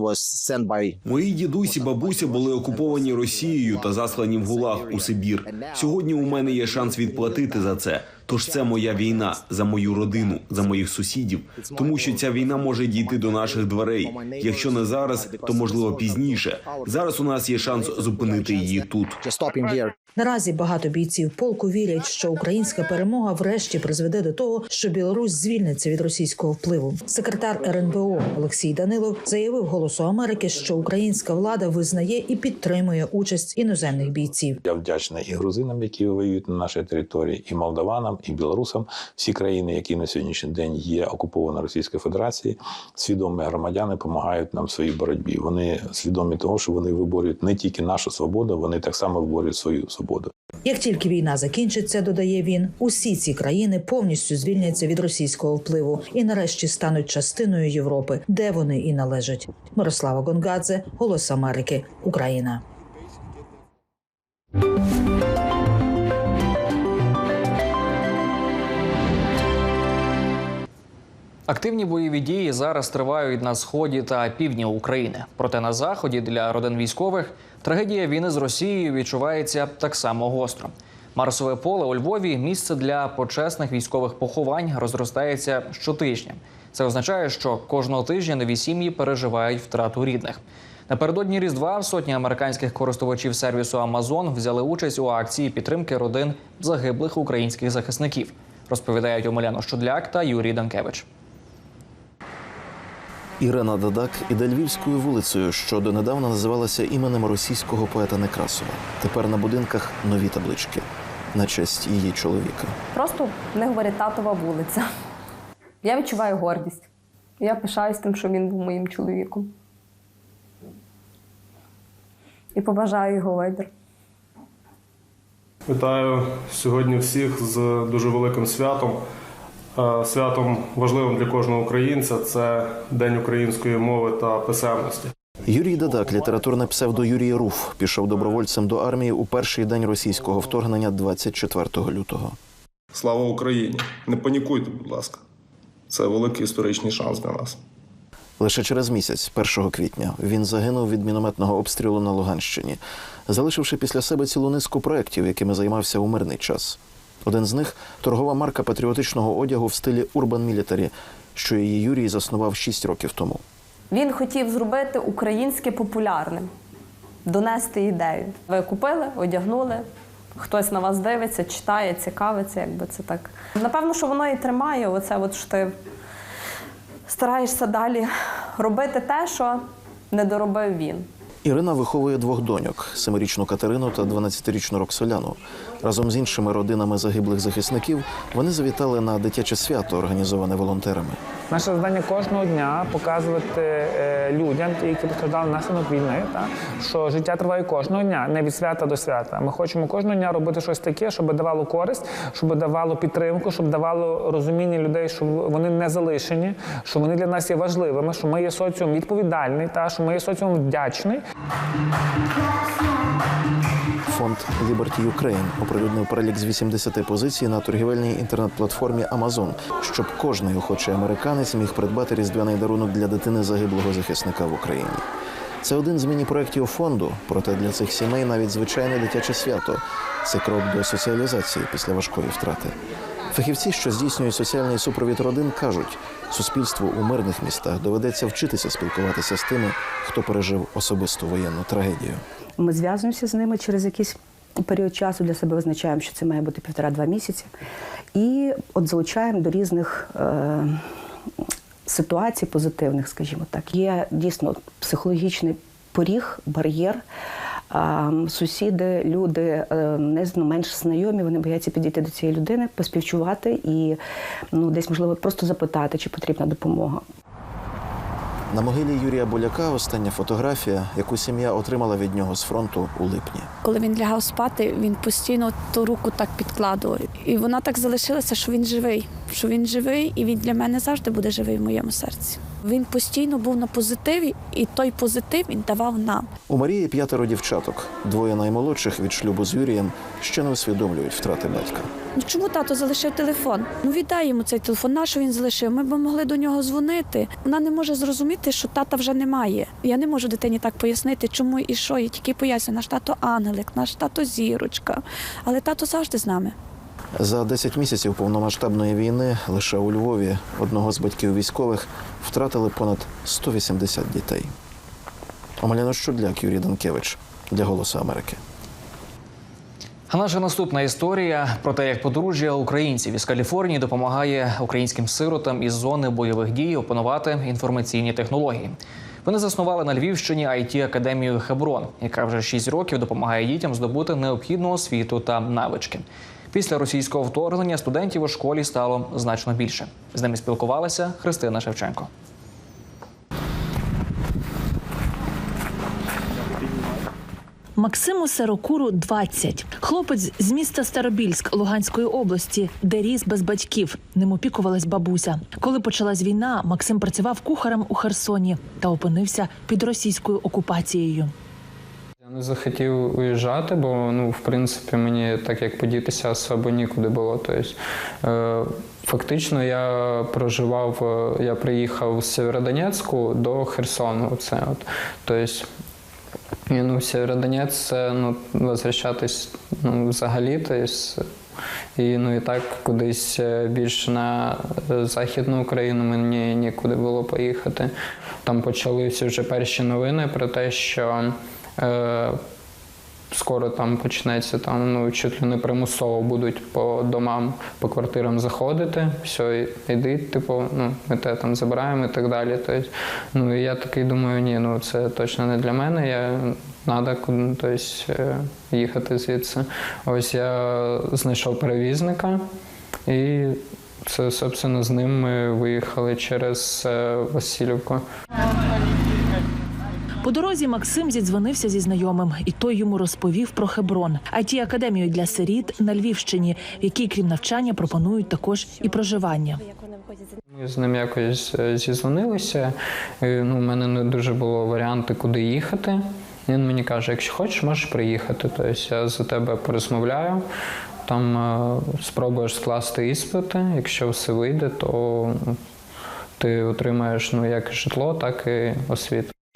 Мої дідусі бабуся були окуповані Росією та заслані в ГУЛАГ у Сибір. Сьогодні у мене є шанс відплатити за це. Тож це моя війна за мою родину, за моїх сусідів. Тому що ця війна може дійти до наших дверей. Якщо не зараз, то можливо пізніше. Зараз у нас є шанс зупинити її тут. Наразі багато бійців полку вірять, що українська перемога врешті призведе до того, що Білорусь звільниться від російського впливу. Секретар РНБО Олексій Данилов заявив Голосу Америки, що українська влада визнає і підтримує участь іноземних бійців. Я вдячний і грузинам, які воюють на нашій території, і молдаванам, і білорусам. Всі країни, які на сьогоднішній день є окуповані Російською Федерацією, свідомі громадяни допомагають нам в своїй боротьбі. Вони свідомі того, що вони виборюють не тільки нашу свободу, вони так само виборюють свою свободу. Як тільки війна закінчиться, додає він, усі ці країни повністю звільняться від російського впливу і нарешті стануть частиною Європи, де вони і належать. Мирослава Гонгадзе, Голос Америки, Україна. Активні бойові дії зараз тривають на сході та півдні України. Проте на заході для родин військових трагедія війни з Росією відчувається так само гостро. Марсове поле у Львові місце для почесних військових поховань розростається щотижня. Це означає, що кожного тижня нові сім'ї переживають втрату рідних. Напередодні Різдва сотні американських користувачів сервісу Amazon взяли участь у акції підтримки родин загиблих українських захисників. Розповідають Омеляно Щудляк та Юрій Данкевич. Ірина Дадак іде Львівською вулицею, що донедавна називалася іменем російського поета Некрасова. Тепер на будинках нові таблички на честь її чоловіка. Просто не говорять татова вулиця. Я відчуваю гордість. Я пишаюсь тим, що він був моїм чоловіком. І побажаю його вибір. Вітаю сьогодні всіх з дуже великим святом. Е, Святом важливим для кожного українця це День української мови та писемності. Юрій Дадак, літературне псевдо Юрій Руф, пішов добровольцем до армії у перший день російського вторгнення 24 лютого. Слава Україні! Не панікуйте, будь ласка. Це великий історичний шанс для нас. Лише через місяць, 1 квітня, він загинув від мінометного обстрілу на Луганщині, залишивши після себе цілу низку проєктів, якими займався у мирний час. Один з них торгова марка патріотичного одягу в стилі Urban Military, що її Юрій заснував 6 років тому. Він хотів зробити українське популярним, донести ідею. Ви купили, одягнули. Хтось на вас дивиться, читає, цікавиться, якби це так. Напевно, що воно і тримає. Оце, от, що ти стараєшся далі робити те, що не доробив він. Ірина виховує двох доньок: семирічну Катерину та 12-річну Роксоляну. Разом з іншими родинами загиблих захисників вони завітали на дитяче свято, організоване волонтерами. Наше завдання кожного дня показувати е, людям, які постраждали внаслідок війни, та що життя триває кожного дня, не від свята до свята. Ми хочемо кожного дня робити щось таке, щоб давало користь, щоб давало підтримку, щоб давало розуміння людей, що вони не залишені, що вони для нас є важливими, що ми є соціум відповідальний, та що ми є соціум вдячний. Фонд Liberty Ukraine оприлюднив перелік з 80 позицій на торгівельній інтернет-платформі Amazon, щоб кожний охочий американець міг придбати різдвяний дарунок для дитини загиблого захисника в Україні. Це один з міні-проєктів фонду, проте для цих сімей навіть звичайне дитяче свято це крок до соціалізації після важкої втрати. Фахівці, що здійснюють соціальний супровід родин, кажуть, суспільству у мирних містах доведеться вчитися спілкуватися з тими, хто пережив особисту воєнну трагедію. Ми зв'язуємося з ними через якийсь період часу для себе визначаємо, що це має бути півтора-два місяці. І от залучаємо до різних е, ситуацій позитивних, скажімо так. Є дійсно психологічний поріг, бар'єр. Сусіди, люди е, не менш знайомі, вони бояться підійти до цієї людини, поспівчувати і ну, десь можливо просто запитати, чи потрібна допомога. На могилі Юрія Буляка остання фотографія, яку сім'я отримала від нього з фронту у липні. Коли він лягав спати, він постійно ту руку так підкладував. І вона так залишилася, що він живий. Що він живий, і він для мене завжди буде живий в моєму серці. Він постійно був на позитиві, і той позитив він давав нам. У Марії п'ятеро дівчаток. Двоє наймолодших від шлюбу з Юрієм ще не усвідомлюють втрати батька. Ну чому тато залишив телефон? Ну віддай йому цей телефон. Нащо він залишив? Ми б могли до нього дзвонити. Вона не може зрозуміти, що тата вже немає. Я не можу дитині так пояснити, чому і що. Я тільки пояснюю, наш тато ангелик, наш тато зірочка. Але тато завжди з нами. За 10 місяців повномасштабної війни лише у Львові одного з батьків військових втратили понад 180 дітей. Омеляно Щудляк, Юрій Данкевич для Голосу Америки. А наша наступна історія про те, як подружжя українців із Каліфорнії допомагає українським сиротам із зони бойових дій опанувати інформаційні технології. Вони заснували на Львівщині it академію Хеброн, яка вже 6 років допомагає дітям здобути необхідну освіту та навички. Після російського вторгнення студентів у школі стало значно більше. З ними спілкувалася Христина Шевченко. Максиму Сарокуру 20. Хлопець з міста Старобільськ Луганської області, де ріс без батьків. Ним опікувалась бабуся. Коли почалась війна, Максим працював кухарем у Херсоні та опинився під російською окупацією. Не захотів уїжджати, бо ну, в принципі, мені так як подітися особо нікуди було. Тобто, е, фактично, я проживав, е, я приїхав з Сєвєродонецьку до Херсону. Оце от. Тобто, ну, Сєвєродонець це ну, возвращатись ну, взагалі. Тобто, і ну і так кудись е, більш на Західну Україну мені нікуди було поїхати. Там почалися вже перші новини про те, що е, скоро там почнеться там, ну чуть ли не примусово будуть по домам, по квартирам заходити. Все, іди, типу, ну ми те там забираємо і так далі. Тобто, ну і я такий думаю, ні, ну це точно не для мене. Я треба тобто, е, їхати звідси. Ось я знайшов перевізника і. Це, собственно, з ним ми виїхали через е, Васильівку. По дорозі Максим зідзвонився зі знайомим, і той йому розповів про Хеброн, it академію для сиріт на Львівщині, в якій, крім навчання, пропонують також і проживання. Ми з ним якось е, зізвонилися. Е, Ну, у мене не дуже було варіанти, куди їхати. Він мені каже, якщо хочеш, можеш приїхати. Тобто я за тебе порозмовляю, там е, спробуєш скласти іспити. Якщо все вийде, то ти отримаєш ну, як житло, так і освіту.